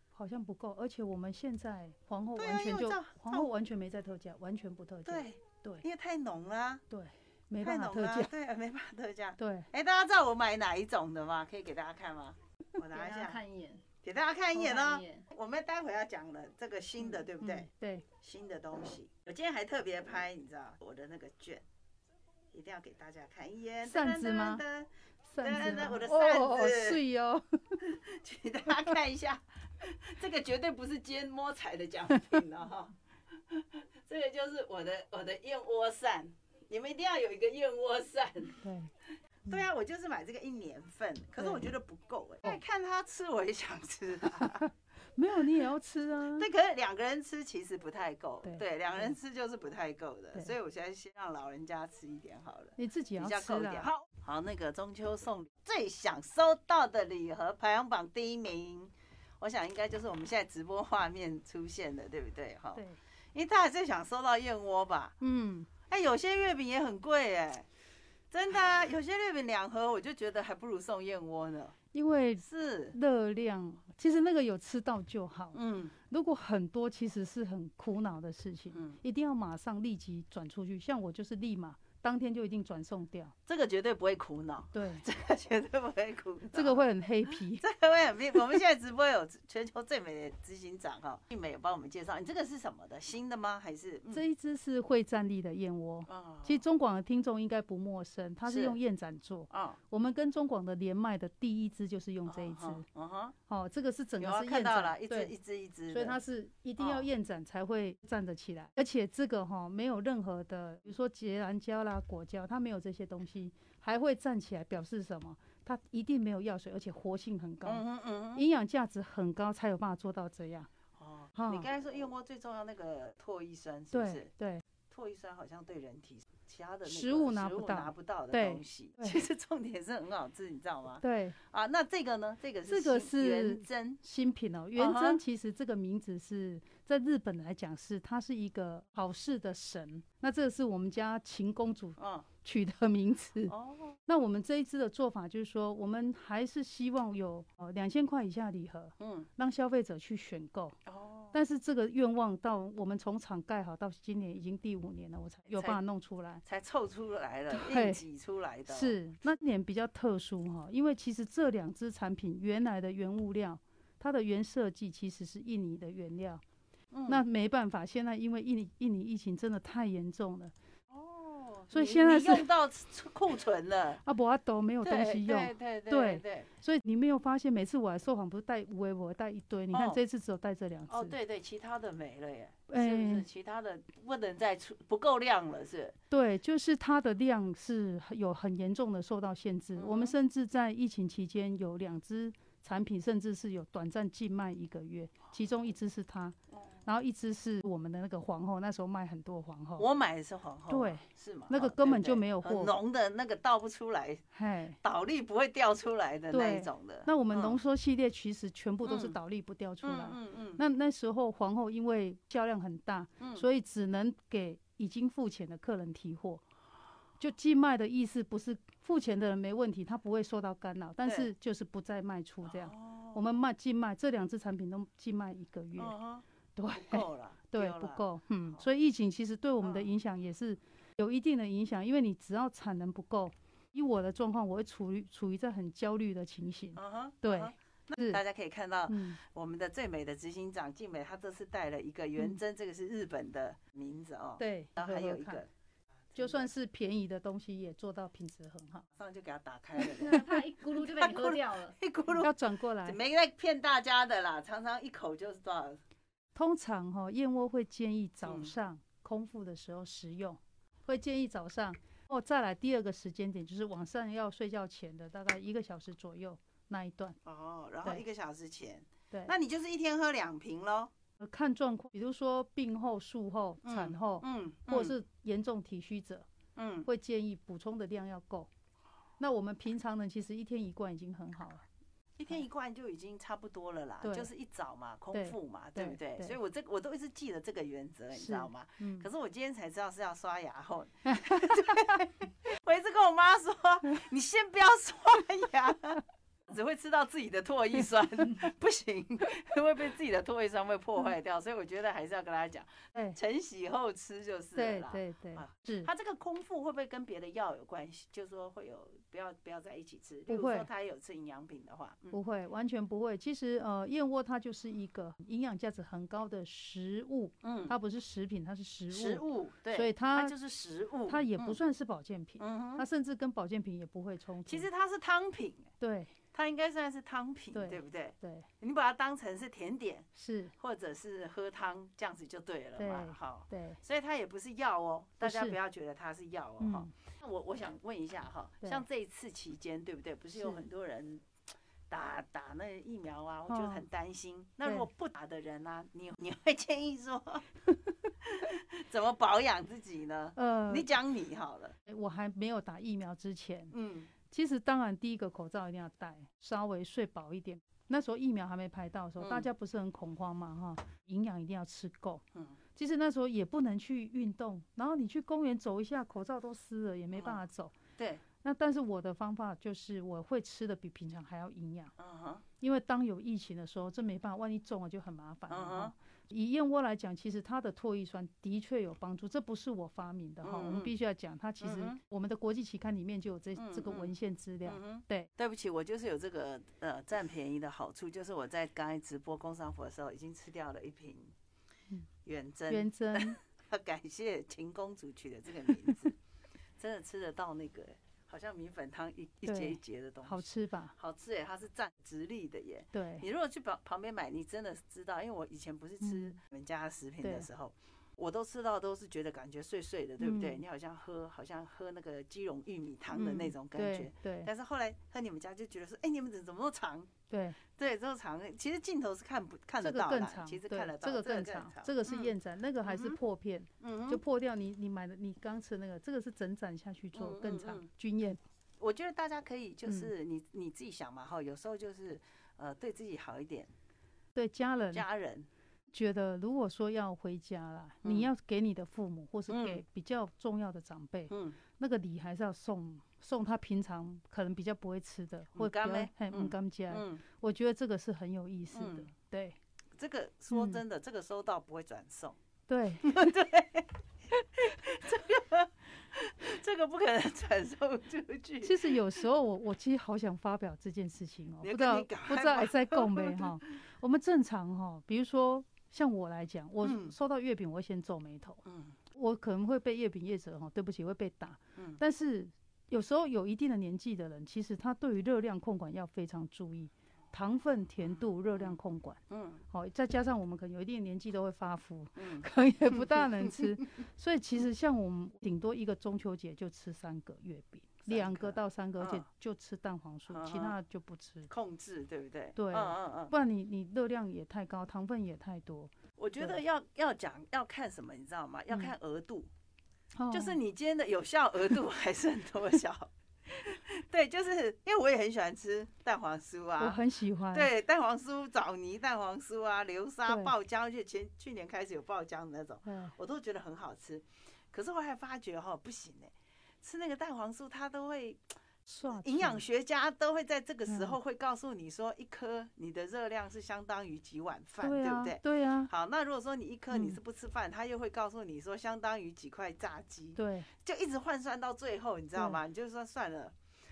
好像不够。而且我们现在皇后对啊完因全为就照皇后完全没在特价，完全不特价。对，对因为太浓了啊。对，没太办法浓特了啊，价。对，没办法特价。对，哎、大家知道我买哪一种的吗？可以给大家看吗？我给拿大一家下，看一眼，给大家看一眼偷哦看。眼我们待会要讲的这个新的，对不对？嗯对，新的东西，我今天还特别拍，你知道我的那个卷。一定要给大家看一眼，扇子吗噔噔噔噔扇子那吗，我的哦扇哦子碎哦，请大家看一下， 这个绝对不是今天摸彩的奖品了哈。 这个就是我的我的燕窝扇，你们一定要有一个燕窝扇。对，对啊，我就是买这个一年份，可是我嗯对觉哦得不够哎、看他吃，我也想吃、啊。 没有你也要吃啊。对，可是两个人吃其实不太够对，嗯对，两个人吃就是不太够的，对所以我现在先让老人家吃一点好了，你自比己要较吃啊够一点。啦。好，好，那个中秋送礼最想收到的礼盒排行榜第一名。我想应该就是我们现在直播画面出现的，对不对？哈，对，因为大家最想收到燕窝吧？嗯，哎，有些月饼也很贵哎、真的、啊，有些月饼两盒我就觉得还不如送燕窝呢。因为是，热量其实那个有吃到就好，嗯如果很多其实是很苦恼的事情，嗯，一定要马上立即转出去。像我就是立马当天就一定转送掉，这个绝对不会苦恼，对，这个绝对不会苦恼，这个会很黑皮。这个会很拼。我们现在直播有全球最美的执行长哈，俊美有帮我们介绍，你这个是什么的？新的吗？还是嗯这一只是会站立的燕窝，啊其实中广的听众应该不陌生，它是是用燕盏做。啊，我们跟中广的连麦的第一支就是用这一支，嗯哼，哦，这个是整有个啊是看燕到了，盏，一只对，一只一只，所以它是一定要哦燕盏才会站得起来，而且这个哈、没有任何的，比如说结兰胶啦、果胶，它没有这些东西，还会站起来，表示什么？它一定没有药水，而且活性很高，嗯哼嗯哼，营养价值很高，才有办法做到这样。哦，哈你刚才说燕窝最重要那个唾液酸是不嗯对是？对唾液酸好像对人体其他的那个食物拿食不到拿不到的对东西，对其实重点是很好吃，你知道吗？对，啊，那这个呢？这个这个新是原针，新品哦，啊元哈珍其实这个名字是在日本来讲是它是一个好事的神，那这个是我们家秦公主嗯，取的名字。哦， 那我们这一支的做法就是说，我们还是希望有呃两千块以下礼盒，嗯，让消费者去选购。哦，但是这个愿望到我们从厂盖好到今年已经第五年了，我才有才办法弄出来。才凑出来了，对硬挤出来的，，哦是那一年比较特殊哈，因为其实这两支产品原来的原物料，它的原设计其实是印尼的原料。嗯那没办法，现在因为印尼印尼疫情真的太严重了，哦，所以你现在你是用到库存了，阿伯阿斗没有对东西用，对对对对，所以你没有发现，每次我来受访不是带五维，我带一堆，你看哦这次只有带这两只。哦，对对，其他的没了耶，是不是？哎其他的不能再出，不够量了，是对就是它的量是很有很严重的受到限制。我嗯哼们甚至在疫情期间有两只产品，甚至是有短暂禁卖一个月，哦其中一只是它，然后一只是我们的那个皇后，那时候卖很多皇后。我买的是皇后，哦对，是吗？那个哦根本对对就没有很货浓的那个倒不出来，嘿，倒立不会掉出来的那一对种的。那我们嗯浓缩系列其实全部都是嗯倒立不掉出来。嗯嗯嗯那那时候皇后因为销量很大，嗯所以只能给已经付钱的客人提货。就寄卖的意思不是付钱的人没问题，他不会受到干扰，但是就是不再卖出这样。哦我们卖寄卖这两只产品都寄卖一个月，嗯哼 对不够了，对丢，不了够，嗯，好所以疫情其实对我们的嗯影响也是有一定的影响，因为你只要产能不够，以我的状况，我会处于处于在很焦虑的情形，嗯哼，对嗯哼，是大，家可以看到嗯，我们的最美的执行长静美，她这次带了一个元嗯珍，这个是日本的名字哦。，对，然后喝还喝有一看个，就算是便宜的东西也做到品质很好，马上就给他打开了， 真的啊怕一咕 噜就被你喝掉了。一咕噜要转过来。没在骗大家的啦，常常一口就是多少。通常哈、燕窝会建议早嗯上空腹的时候食用，会建议早上。哦，再来第二个时间点就是晚上要睡觉前的大概一个小时左右那一段，哦，然后对一个小时前，对，那你就是一天喝两瓶喽。呃看状况，比如说病后、术后、嗯产后，嗯，或是严重体虚者，嗯，嗯会建议补充的量要够。那我们平常人其实一天一罐已经很好了，一天一罐就已经差不多了啦，对就是一早嘛，空对腹嘛，对不对？对对所以我这我都一直记得这个原则，你知是道吗？嗯可，是我今天才知道是要刷牙 后，我一直跟我妈说，你先不要刷牙，只会吃到自己的唾液 酸，不行，会被自己的唾液酸会破坏掉，所以我觉得还是要跟她讲，对晨洗后吃就是了哎对啦。对对啊，是它这个空腹会不会跟别的药有关系？就是说会有不要不要在一起吃，不例如说会她有吃营养品的话，嗯不会，完全不会。其实呃，燕窝它就是一个营养价值很高的食物，嗯，它不是食品，它是食物，食物对，所以它它就是食物，它也不嗯，算是保健品，嗯它哼，甚至跟保健品也不会冲突。其实它是汤品，欸对它应该算是汤品，对对不对？对你把它当成是甜点，是，或者是喝汤，这样子就对了嘛。对好，对，所以它也不是药哦，大家不是不要觉得它是药哦。哈嗯，那我我想问一下哈，对像这一次期间，对不对？不是有是很多人打打那疫苗啊，我觉得嗯很担心。那对如果不打的人呢、你 你会建议说 怎么保养自己呢？呃，你讲你好了，我还没有打疫苗之前，嗯其实当然第一个口罩一定要戴，稍微睡饱一点。那时候疫苗还没排到的时候，大嗯家不是很恐慌嘛哈，营养一定要吃够。嗯，其实那时候也不能去运动，然后你去公园走一下，口罩都湿了，也没办嗯法走。对，那但是我的方法就是我会吃的比平常还要营养，嗯哼，因为当有疫情的时候，这没办法，万一中了就很麻烦了哈。嗯哼以燕窝来讲，其实它的唾液酸的确有帮助，这不是我发明的哈，我嗯嗯们必须要讲，它其实嗯哼我们的国际期刊里面就有这、这个嗯嗯文献资料。嗯哼。对，对不起，我就是有这个呃占便宜的好处，就是我在刚才直播工商服的时候已经吃掉了一瓶嗯远征， 元珍感谢秦公主取的这个名字，真的吃得到那个，欸好像米粉汤一一节对一节的东西，好吃吧？好吃欸耶，它是蘸直立的耶。对，你如果去旁旁边买，你真的知道，因为我以前不是吃嗯我们家的食品的对时候，我都吃到都是觉得感觉碎碎的，对不对？嗯你好像喝好像喝那个基隆玉米汤的那种感觉，嗯、对对但是后来喝你们家就觉得说，哎、你们怎怎么那么长？对，对，这么长，其实镜头是看不看这得个到更啦，长，其实对看得到，这个更更长，这个是，燕盏，那个还是嗯哼破片，嗯就嗯，破掉你你买的你刚吃那个，这个是整盏下去做嗯更嗯长嗯，军宴我觉得大家可以嗯就是你你自己想嘛哈，有时候就是呃对自己好一点，对家人家人，觉得如果说要回家啦，嗯你要给你的父母或是嗯给比较重要的长辈，嗯，那个礼还是要送送他平常可能比较不会吃的，或甘比较咩嘿嗯不甘家，嗯，我觉得这个是很有意思的嗯，对这个说嗯真的，这个收到不会转送， 对这个不可能 转送出去。 其实有时候我我其实好想发表这件事情哦、你不知跟道你赶快不知道吧还在共没哈。我们正常哈、比如说像我来讲，我嗯收到月饼我会先皱眉头，嗯我可能会被月饼业者哈、对不起会被打。嗯但是有时候有一定的年纪的人，其实他对于热量控管要非常注意，糖分、甜度、热量控管。嗯好、再加上我们可能有一定的年纪都会发福， 嗯，可能也不大能 吃，所以其实像我们顶多一个中秋节就吃三个月饼，三两个个到三个，而且嗯就吃蛋黄酥，其嗯哼他的就不吃。控制对不对？对嗯嗯嗯。不然你你热量也太高，糖分也太多，我觉得对嗯要要讲要看什么，你知道吗？要看额度。就是哦你今天的有效额度 还剩多少？ 对，就是因为我也很喜欢吃蛋黄酥我 啊，很喜欢。对，蛋黄酥、枣泥蛋黄酥啊，流沙对爆浆，而且前去年开始有爆浆的那种，对我都觉得很欸好吃。可是我还发觉哈、不行哎、吃那个蛋黄酥它都会哦刷营养出学家都会在这个时嗯候会告诉你说，一颗你的热量是相当于几碗饭，对对啊不对？对啊，好，那如果说你一颗你嗯是不吃饭，他又会告诉你说相当于几块炸鸡， 对，就一直换算到最后，你知道对吗？你就说算了，